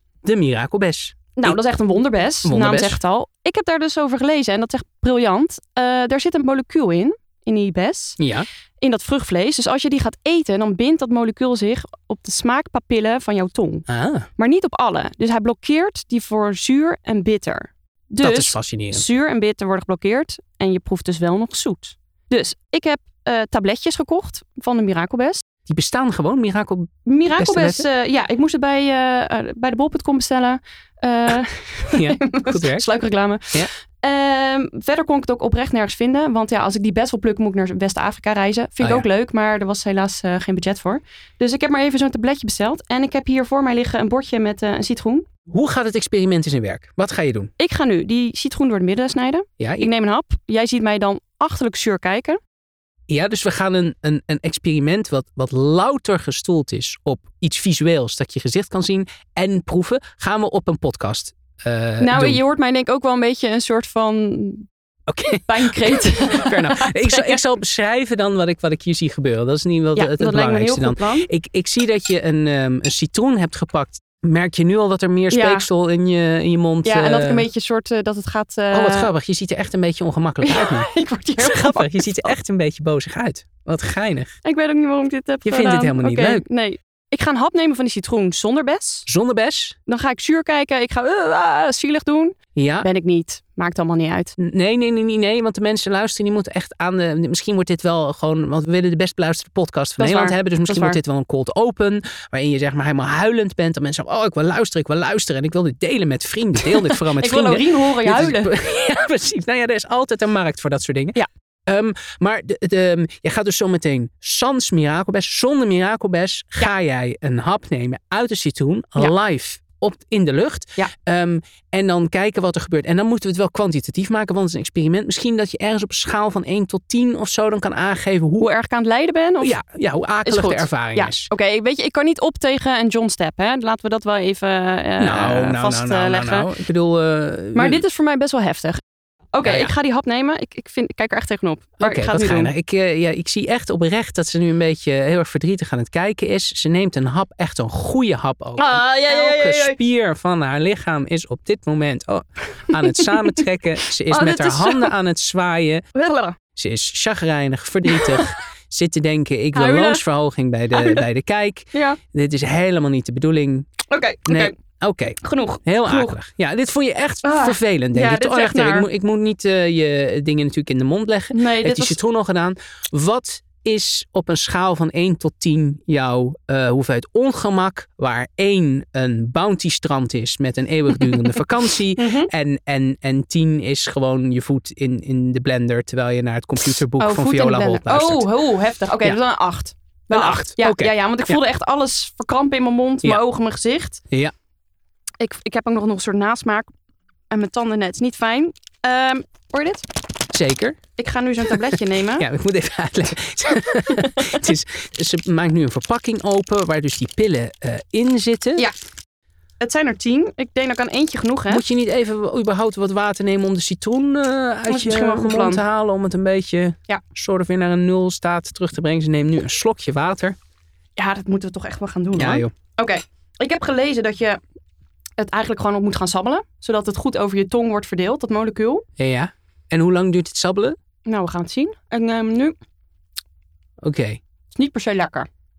De mirakelbes. Nou, Ik- dat is echt een wonderbes. De naam Wonderbes. zegt het al. Ik heb daar dus over gelezen en dat is echt briljant. Eh, daar zit een molecuul in, in die bes. Ja. in dat vruchtvlees. Dus als je die gaat eten, dan bindt dat molecuul zich op de smaakpapillen van jouw tong. Ah, Maar niet op alle. Dus hij blokkeert die voor zuur en bitter. Dus dat is fascinerend. zuur en bitter worden geblokkeerd en je proeft dus wel nog zoet. Dus ik heb eh, tabletjes gekocht van de Mirakelbest. Die bestaan gewoon, mirakel. Mirakelbest, eh, ja, ik moest het bij, eh, eh, bij de bol.com bestellen. Eh Ja, goed werk. Sluikreclame. Ja. Ehm, verder kon ik het ook oprecht nergens vinden. Want ja, als ik die best wil plukken, moet ik naar West-Afrika reizen. Vind ik Oh ook leuk, maar er was helaas eh, geen budget voor. Dus ik heb maar even zo'n tabletje besteld. En ik heb hier voor mij liggen een bordje met eh, een citroen. Hoe gaat het experiment in zijn werk? Wat ga je doen? Ik ga nu die citroen door het midden snijden. Ja, Ik neem een hap. Jij ziet mij dan achterlijk zuur kijken. Ja, dus we gaan een, een, een experiment wat, wat louter gestoeld is op iets visueels dat je gezicht kan zien en proeven, gaan we op een podcast. eh, nou, doen. je hoort mij denk ik ook wel een beetje een soort van Oké, pijnkreet. fair enough. ik, zal, ik zal beschrijven dan wat ik, wat ik hier zie gebeuren. Dat is niet wel ja, het, het dat lijkt me een heel belangrijkste goed dan. plan. Ik, ik zie dat je een, ehm, een citroen hebt gepakt. Merk je nu al dat er meer Ja. speeksel in, je, in je mond... Ja, en dat ik eh, een beetje een soort, eh, dat het gaat... eh, Oh, wat grappig. Je ziet er echt een beetje ongemakkelijk uit. nu. ik word hier heel grappig. Je ziet er echt een beetje bozig uit. Wat geinig. Ik weet ook niet waarom ik dit heb Je vindt gedaan. dit helemaal niet Oké, leuk. Nee. Ik ga een hap nemen van die citroen zonder bes. Zonder bes? Dan ga ik zuur kijken. Ik ga eh, ah, zielig doen. Ja. Ben ik niet. Maakt allemaal niet uit. Nee, nee, nee, nee, nee, want de mensen luisteren, die moeten echt aan de... Misschien wordt dit wel gewoon... Want we willen de best beluisterde podcast van Dat is Nederland waar, hebben. dat Dus misschien is wordt dit wel een cold open. Waarin je zeg maar helemaal huilend bent. Dat mensen zeggen, oh, ik wil luisteren, ik wil luisteren. En ik wil dit delen met vrienden. Deel dit vooral met ik wil vrienden. Laurien horen Dit is- huilen. ja, precies. Nou ja, er is altijd een markt voor dat soort dingen. Ja. Ehm, maar de, de- je gaat dus zometeen sans mirakelbes, zonder mirakelbes, ga jij een hap nemen uit de citroen, Ja. live op, in de lucht. Ja. Ehm, en dan kijken wat er gebeurt. En dan moeten we het wel kwantitatief maken, want het is een experiment. Misschien dat je ergens op een schaal van 1 tot 10 of zo dan kan aangeven hoe, Hoe erg ik aan het lijden ben? Of... ja, ja, hoe Is akelig goed. de ervaring Ja, is. oké. weet je, ik kan niet op tegen een John Step. Hè? Laten we dat wel even Nou, eh, vastleggen. Ik bedoel... eh, Maar dit is voor mij best wel heftig. Oké, Ja, ja. ik ga die hap nemen. Ik, ik, vind, ik kijk er echt tegenop. Maar Oké, ik ga wat het nu doen. geinig. Ik, eh, ja, ik zie echt oprecht dat ze nu een beetje heel erg verdrietig aan het kijken is. Ze neemt een hap, echt een goede hap ook. Ah, ja, ja, ja, Elke ja, ja. spier van haar lichaam is op dit moment oh, aan het samentrekken. Ze is Oh, met dit haar is zo- handen aan het zwaaien. Blablabla. Ze is chagrijnig, verdrietig. zit te denken, ik wil Huilen. loonsverhoging bij de, Huilen. bij de kijk. Ja, Dit is helemaal niet de bedoeling. oké. oké. Nee. Oké, Genoeg. heel Genoeg. akelig. Ja, dit vond je echt Ah. vervelend, denk Ja, ik. dit is Oh, echt echt, ik, naar. moet, ik moet niet eh, je dingen natuurlijk in de mond leggen Nee, heeft dit die was citroen al gedaan. Wat is op een schaal van 1 tot 10 jouw eh, hoeveelheid ongemak? Waar 1 een bounty strand is met een eeuwigdurende vakantie. Mhm. En, en, en 10 is gewoon je voet in, in de blender terwijl je naar het computerboek Oh, van voet in de Viola blender. Holt luistert. Oh, oh, heftig. Oké, Ja. dus dan een acht. Wel Een acht. acht, Ja, oké. ja, ja, want ik Ja. voelde echt alles verkrampen in mijn mond, Ja. mijn ogen, mijn gezicht. Ja. Ik, ik heb ook nog, nog een soort nasmaak. En mijn tanden net. Is niet fijn. Ehm, hoor je dit? Zeker. Ik ga nu zo'n tabletje nemen. Ja, ik moet even uitleggen. het is, ze maakt nu een verpakking open waar dus die pillen eh, in zitten. Ja. Het zijn er tien. Ik denk dat ik aan eentje genoeg heb. Moet je niet even überhaupt wat water nemen om de citroen eh, is uit je misschien wel een goed mond te plan. halen? Om het een beetje Ja. soort of weer naar een nul staat terug te brengen. Ze neemt nu een slokje water. Ja, dat moeten we toch echt wel gaan doen. Ja hoor. joh. Oké, ik heb gelezen dat je het eigenlijk gewoon op moet gaan sabbelen. Zodat het goed over je tong wordt verdeeld, dat molecuul. Ja, ja. En hoe lang duurt het sabbelen? Nou, we gaan het zien. En ehm, nu, het Oké. is niet per se lekker.